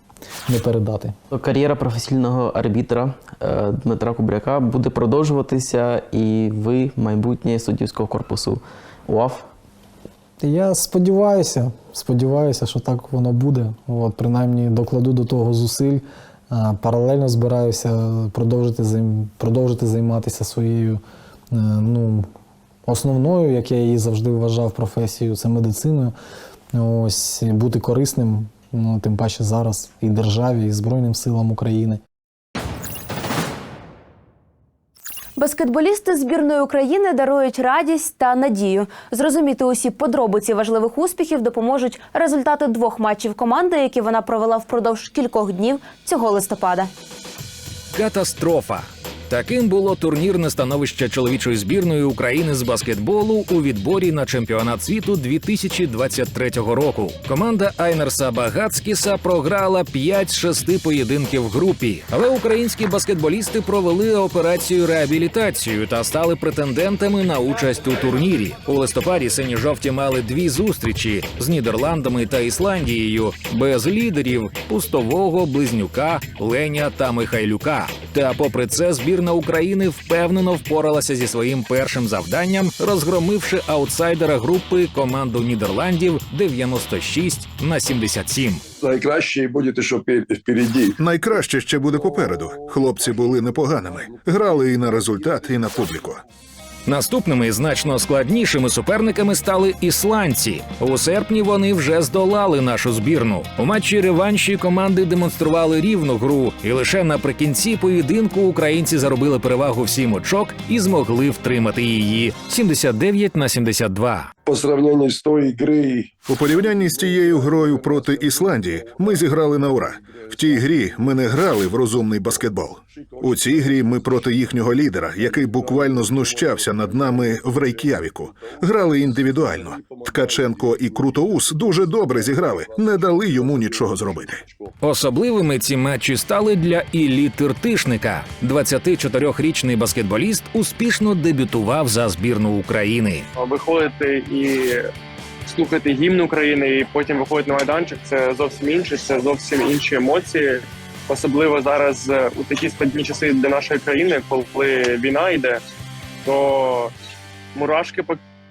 не передати. Кар'єра професійного арбітра е, Дмитра Кубряка буде продовжуватися, і ви майбутнє суддівського корпусу УАФ. Я сподіваюся, сподіваюся, що так воно буде. От, принаймні докладу до того зусиль. Паралельно збираюся продовжити, продовжити займатися своєю е, ну, основною, як я її завжди вважав, професією, це медициною. Ось, бути корисним, ну, тим паче зараз і державі, і Збройним силам України. Баскетболісти збірної України дарують радість та надію. Зрозуміти усі подробиці важливих успіхів допоможуть результати двох матчів команди, які вона провела впродовж кількох днів цього листопада. Катастрофа. Таким було турнірне становище чоловічої збірної України з баскетболу у відборі на чемпіонат світу 2023 року. Команда Айнерса Багацкіса програла 5 з 6 поєдинків в групі, але українські баскетболісти провели операцію реабілітацію та стали претендентами на участь у турнірі. У листопаді сині жовті мали дві зустрічі з Нідерландами та Ісландією без лідерів пустового близнюка Леня та Михайлюка. Та попри це збірна України впевнено впоралася зі своїм першим завданням, розгромивши аутсайдера групи команду Нідерландів 96 на 77. найкраще буде, що впереді. Найкраще ще буде попереду. Хлопці були непоганими, грали і на результат, і на публіку. Наступними значно складнішими суперниками стали ісландці. У серпні вони вже здолали нашу збірну. У матчі реванші команди демонстрували рівну гру, і лише наприкінці поєдинку українці заробили перевагу в сім очок і змогли втримати її 79 на 72. По сравнению з тої гри, У порівнянні з тією грою проти Ісландії ми зіграли на ура. В тій грі ми не грали в розумний баскетбол. У цій грі ми проти їхнього лідера, який буквально знущався над нами в Рейк'явіку. Грали індивідуально. Ткаченко і Крутоус дуже добре зіграли, не дали йому нічого зробити. Особливими ці матчі стали для Іллі Тиртишника. 24-річний баскетболіст успішно дебютував за збірну України. виходити і слухати гімн України, і потім виходити на майданчик. Це зовсім інше, це зовсім інші емоції. Особливо зараз е, у такі складні часи для нашої країни, коли війна йде, то мурашки по